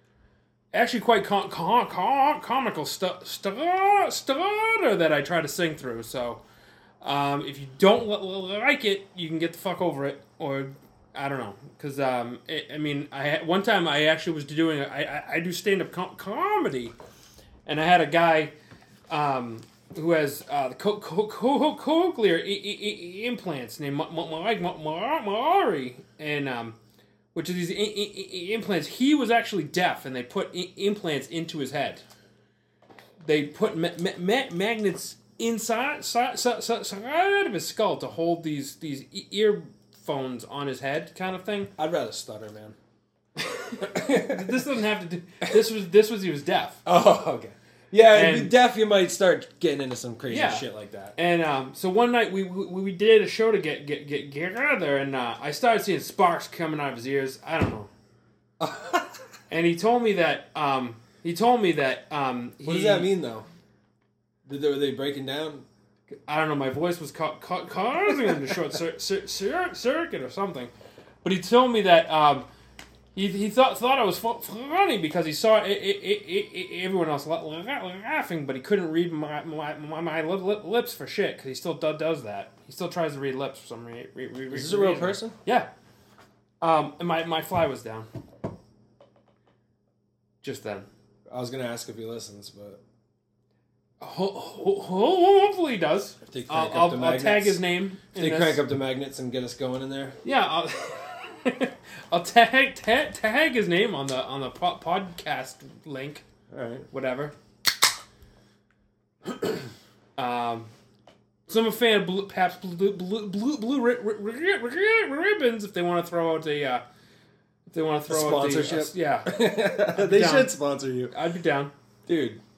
actually quite con- con- con- comical stu- stu- stutter that I try to sing through. So um, if you don't li- li- like it, you can get the fuck over it, or I don't know, because um, it, I mean, I had- one time I actually was doing I I, I do stand up com- comedy, and I had a guy um, who has uh, the co- co- co- cochlear I- I- I- implants named Ma- Ma- Mike Ma- Ma- Maury, and um, which are these I- I- I- implants. He was actually deaf, and they put I- implants into his head. They put ma- ma- ma- magnets inside si- si- si- side of his skull to hold these these e- earphones on his head, kind of thing. I'd rather stutter, man. This doesn't have to do. This was this was he was deaf. Oh, okay. Yeah, if you're And- deaf, you might start getting into some crazy Yeah. shit like that. And um, so one night we, we we did a show to get get get get together, and uh, I started seeing sparks coming out of his ears. I don't know. and he told me that um, he told me that um, he, What does that mean, though? Did they, were they breaking down? I don't know. My voice was ca- ca- causing him to short cir- cir- cir- circuit or something. But he told me that um, he, he thought thought I was fu- funny because he saw e, i i i i e, everyone else la- la- laughing, but he couldn't read my my, my, my lip, lip, lips for shit because he still do- does that. He still tries to read lips for some re- re- re- Is this a real reason. person? Yeah. Um, and my my fly was down. Just then. I was gonna ask if he listens, but Ho- ho- ho- hopefully he does. if they I'll, crank up the I'll, I'll magnets, tag his name. if in they this. crank up the magnets and get us going in there. Yeah, I'll, I'll tag, tag tag his name on the on the po- podcast link, All right. whatever. um, so I'm a fan of blue, perhaps blue blue blue, blue ri- ri- ri- ri- ribbons if they want to throw out a. Uh, if they want to throw out the- uh, sponsorship? yeah, they down. should sponsor you, I'd be down. dude.